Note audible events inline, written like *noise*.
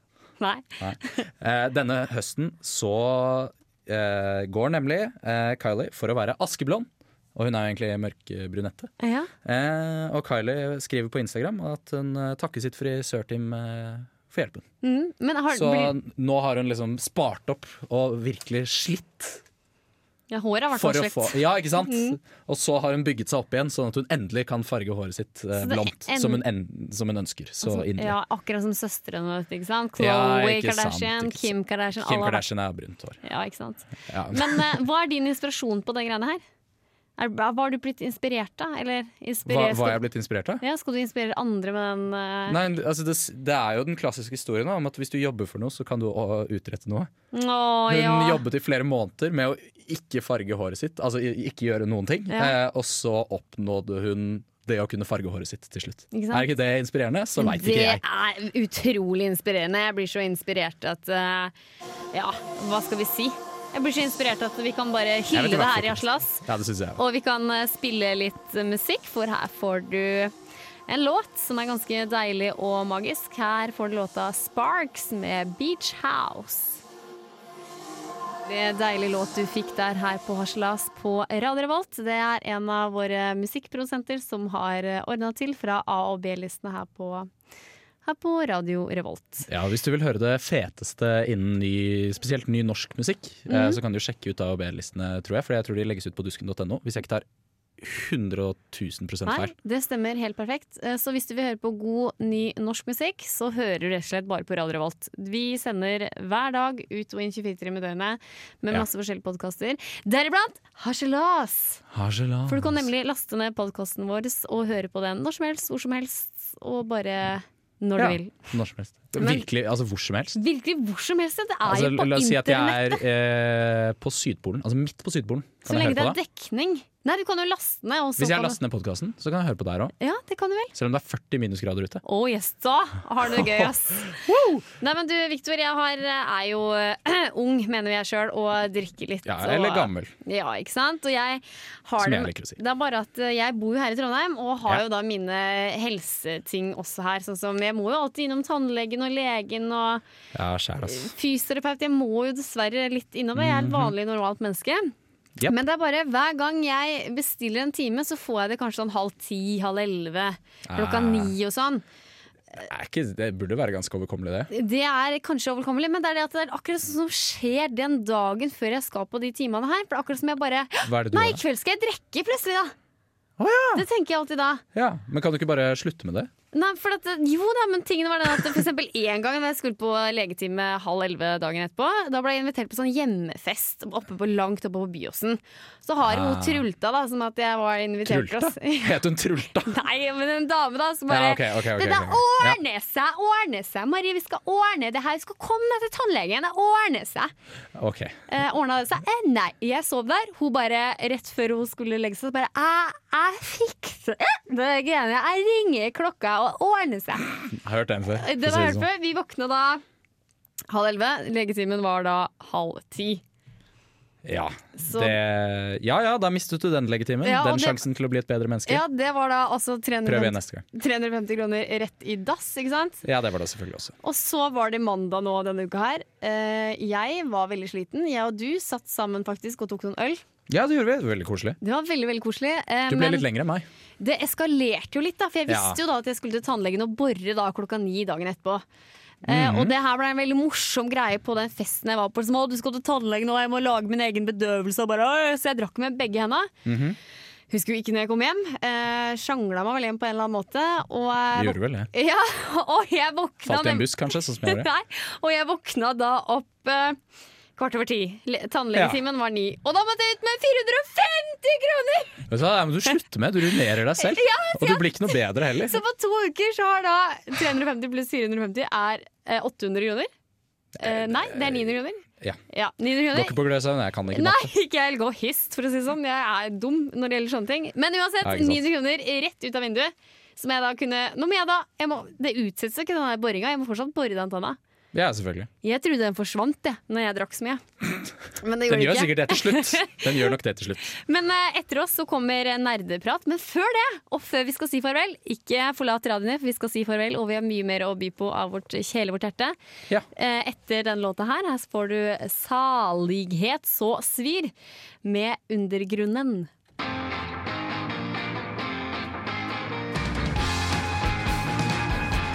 Nei. Nei. Eh, denne høsten så eh, går nemlig eh, Kylie for å være askeblond. Og hun er jo egentlig mørkebrunette. Ja. Eh, og Kylie skriver på Instagram at hun eh, takker sitt frisørteam eh, for hjelpen. Mm. Men har, Så blir, nå har hun liksom spart opp og virkelig slitt. ja, håret har vært For å hårslekt. få, ja, ikke sant? Mm. Og så har hun bygget seg opp igjen, sånn at hun endelig kan farge håret sitt eh, Så det blondt. en- Som, hun en, som hun ønsker. Så Altså, inderlig. ja, akkurat som søstrene. vet du, Ikke sant? Khloe Ja, ikke sant, Kardashian, ikke sant. Kim Kardashian. alle Kim har vært- Kardashian har brunt hår. Ja, ikke sant? Ja. Men eh, hva er din inspirasjon på den greiene her? Er, var du blitt inspirert av? Eller hva, inspirert, hva er jeg blitt inspirert av? ja, skal du inspirere andre med den eh, Nei, altså det, s- det er jo den klassiske historien da, om at hvis du jobber for noe, så kan du å, utrette noe. Å, Hun ja. jobbet i flere måneder med å ikke farge håret sitt, altså i- ikke gjøre noen ting. Ja. Eh, og så oppnådde hun det å kunne farge håret sitt til slutt. Ikke sant? er ikke det inspirerende? Så veit Det ikke jeg. er utrolig inspirerende. Jeg blir så inspirert at eh, Ja, hva skal vi si? Jeg blir så inspirert at vi kan bare Jeg vet hylle i det hvert her i fall ikke. Aslas. Ja, det synes jeg. Og vi kan eh, spille litt eh, musikk, for her får du en låt som er ganske deilig og magisk. Her får du låta 'Sparks' med 'Beach House'. Det er en deilig låt du fikk der her på Harselas på Radio Revolt. Det er en av våre musikkprodusenter som har ordna til fra A- og B-listene her på, her på Radio Revolt. Ja, Hvis du vil høre det feteste innen ny, spesielt ny norsk musikk, eh, Mhm. så kan du sjekke ut A- og B-listene, tror jeg. For jeg tror de legges ut på dusken.no, hvis jeg ikke tar 100 000 feil. Nei, det stemmer helt perfekt. Eh, Så hvis du vil høre på god, ny norsk musikk, så hører du rett og slett bare på Radio Revolt. Vi sender hver dag ut og inn 24 timer i døgnet med Ja. masse forskjellige podkaster. Deriblant Harselas! Harselas. For du kan nemlig laste ned podkasten vår og høre på den når som helst, hvor som helst, og bare når Ja, du vil. Når som helst. Men- Virkelig, altså hvor som helst. Virkelig hvor som helst! Det er Altså, jo på la oss si at jeg internett! er eh, på Sydpolen, altså midt på Sydpolen. Så Kan jeg lenge det høre er på det? dekning. Nei, du kan jo laste ned. Og så Hvis jeg kan du- laster ned podkasten, så kan jeg høre på der òg. Ja, det kan du vel. Selv om det er 40 minusgrader ute. Å yes, da har du det gøy, *laughs* ass. Nei, men du, Victor, jeg har, eh, er jo eh, *clears throat* ung, mener jeg sjøl, og drikker litt. Ja, eller og- gammel. Ja, ikke sant. Og jeg har Som det- jeg liker å si. Det er bare at eh, jeg bor jo her i Trondheim, og har Ja. jo da mine helseting også her. Sånn som jeg må jo alltid innom tannlegen og legen og Ja, skjær, ass. fysioterapeut. Jeg må jo dessverre litt innom det. Jeg er et vanlig, normalt menneske. Mhm. Yep. Men det er bare hver gang jeg bestiller en time, så får jeg det kanskje sånn halv ti, halv elleve, klokka Ah. ni og sånn. Det, er ikke, det burde være ganske overkommelig, det. Det er kanskje overkommelig, men det er, det at det er akkurat sånn som skjer den dagen før jeg skal på de timene her. For det er akkurat som jeg bare Hva er det du Nei, i gjør? kveld skal jeg drikke, plutselig, da! Det tenker jeg alltid da. Ja, Men kan du ikke bare slutte med det? Nei, for at, jo da, men tingene var den at for eksempel en gang da jeg skulle på legetime halv elleve dagen etterpå, da ble jeg invitert på sånn hjemmefest oppe på langt oppe på Byåsen. Så har hun Ah. Trulta, da, som at jeg var invitert til *laughs* Trulta? oss. Het hun Trulta? Nei, men en dame da som bare Ja, ok, ok, ok, Det der ok, ok. Ja. ordner seg, ordner seg, Marie, vi skal ordne det her. Vi skal komme deg til tannlegen, det ordner seg. Ok. Eh, ordna det seg? Eh, nei, jeg sov der. Hun bare, rett før hun skulle legge seg, så bare Jeg, jeg fikser eh, det greiene. Jeg ringer klokka og ordner seg. Jeg har hørt den før. Eh, for å Den si har det jeg hørt sånn. før. Vi våkna da halv elleve. Legetimen var da halv ti. Ja. Så- Det, ja ja, da mistet du den legitimen. Ja, og den det- sjansen til å bli et bedre menneske. Ja, det var da altså Prøv igjen 350, neste gang. 350 kroner rett i dass, ikke sant? Ja, det var det selvfølgelig også. Og så var det mandag nå denne uka her. Eh, jeg var veldig sliten. Jeg og du satt sammen faktisk og tok noen øl. Ja, det gjorde vi. Det var Veldig koselig. Det var veldig veldig koselig. eh, Du ble men litt lengre enn meg. det eskalerte jo litt, da, for jeg Ja. visste jo da at jeg skulle til tannlegen og bore da klokka ni dagen etterpå. Eh, Mhm. Og det her ble en veldig morsom greie på den festen jeg var på. Som, å, du skal til tannlegen, og jeg må lage min egen bedøvelse. Og bare, «Åh», så jeg drakk med begge hendene. Mhm. Husker jo ikke når jeg kom hjem. Eh, Sjangla meg vel hjem på en eller annen måte. Og, eh, Gjorde vel det. *laughs* Ja, og jeg våkna Falt i en nem- buss, kanskje, *laughs* sånn som jeg gjorde. Nei, og jeg våkna da opp eh, kvart over ti. Le- Tannlegetimen var ni. Og da måtte jeg ut med 450 kroner! Vet du hva, det må du slutte med. Du ruinerer deg selv. *laughs* Ja, Og du blir ikke noe bedre heller. Så på to uker så har da 350 pluss 450 er eh, 800 kroner. Eh, nei, det er 900 kroner. Ja. Ja, 900 Går kroner. ikke på gløshaugen, jeg kan ikke Nei, matte. ikke jeg går hist, for å si det sånn. Jeg er dum når det gjelder sånne ting. Men uansett, Ja, ikke sant. 900 kroner rett ut av vinduet. Som jeg da kunne Nå må jeg da jeg må, Det utsettes jo ikke den der boringa. Jeg må fortsatt bore den tanna. Ja, selvfølgelig. Jeg trodde den forsvant, jeg, når jeg drakk så mye. Men det Den gjorde gjør ikke. sikkert det til slutt. *laughs* Den gjør nok det til slutt. Men eh, etter oss så kommer eh, nerdeprat. Men før det, og før vi skal si farvel, ikke forlat radioene, for vi skal si farvel, og vi har mye mer å by på av vårt kjele, vårt hjerte. Eh, Etter denne låta her, her får du 'Salighet så svir' med Undergrunnen.